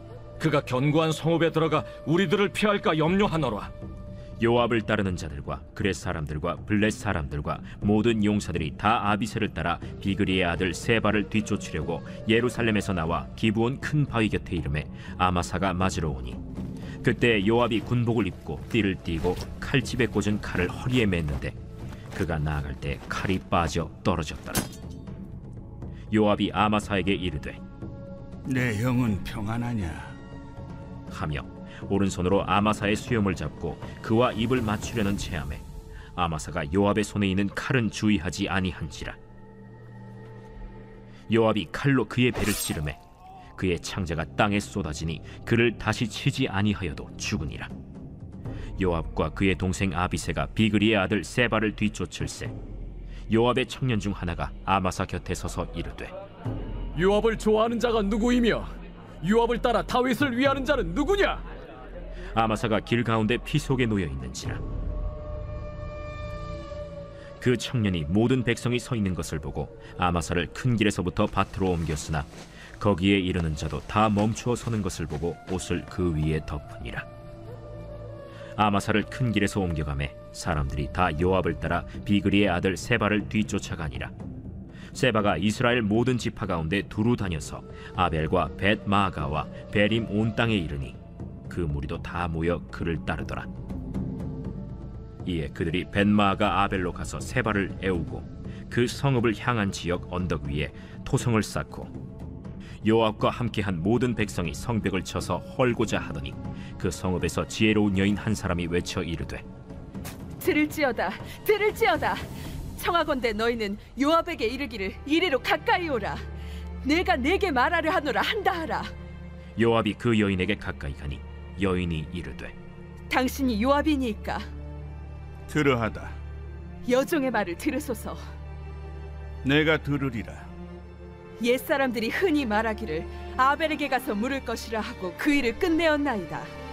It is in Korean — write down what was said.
그가 견고한 성읍에 들어가 우리들을 피할까 염려하노라. 요압을 따르는 자들과 그렛 사람들과 블렛 사람들과 모든 용사들이 다 아비세를 따라 비그리의 아들 세바를 뒤쫓으려고 예루살렘에서 나와 기부온 큰 바위 곁에 이름에 아마사가 맞으러 오니 그때 요압이 군복을 입고 띠를 띠고 칼집에 꽂은 칼을 허리에 맸는데 그가 나아갈 때 칼이 빠져 떨어졌더라 요압이 아마사에게 이르되 내 형은 평안하냐? 하며 오른손으로 아마사의 수염을 잡고 그와 입을 맞추려는 체함에 아마사가 요압의 손에 있는 칼은 주의하지 아니한지라 요압이 칼로 그의 배를 찌르매 그의 창자가 땅에 쏟아지니 그를 다시 치지 아니하여도 죽으니라 요압과 그의 동생 아비세가 비그리의 아들 세바를 뒤쫓을세 요압의 청년 중 하나가 아마사 곁에 서서 이르되 요압을 좋아하는 자가 누구이며 요압을 따라 다윗을 위하는 자는 누구냐? 아마사가 길 가운데 피 속에 놓여 있는지라. 그 청년이 모든 백성이 서 있는 것을 보고 아마사를 큰 길에서부터 밭으로 옮겼으나 거기에 이르는 자도 다 멈추어 서는 것을 보고 옷을 그 위에 덮으니라. 아마사를 큰 길에서 옮겨가매 사람들이 다 요압을 따라 비그리의 아들 세바를 뒤쫓아가니라. 세바가 이스라엘 모든 지파 가운데 두루 다녀서 아벨과 벳 마가와 베림 온 땅에 이르니 그 무리도 다 모여 그를 따르더라. 이에 그들이 벤마가 아벨로 가서 세바를 애우고 그 성읍을 향한 지역 언덕 위에 토성을 쌓고 요압과 함께한 모든 백성이 성벽을 쳐서 헐고자 하더니 그 성읍에서 지혜로운 여인 한 사람이 외쳐 이르되 들을지어다 들을지어다. 청하건대 너희는 요압에게 이르기를 이리로 가까이 오라. 내가 내게 말하려 하노라 한다 하라. 요압이 그 여인에게 가까이 가니 여인이 이르되 당신이 요압이니까 들으하다. 여종의 말을 들으소서 내가 들으리라. 옛사람들이 흔히 말하기를 아벨에게 가서 물을 것이라 하고 그 일을 끝내었나이다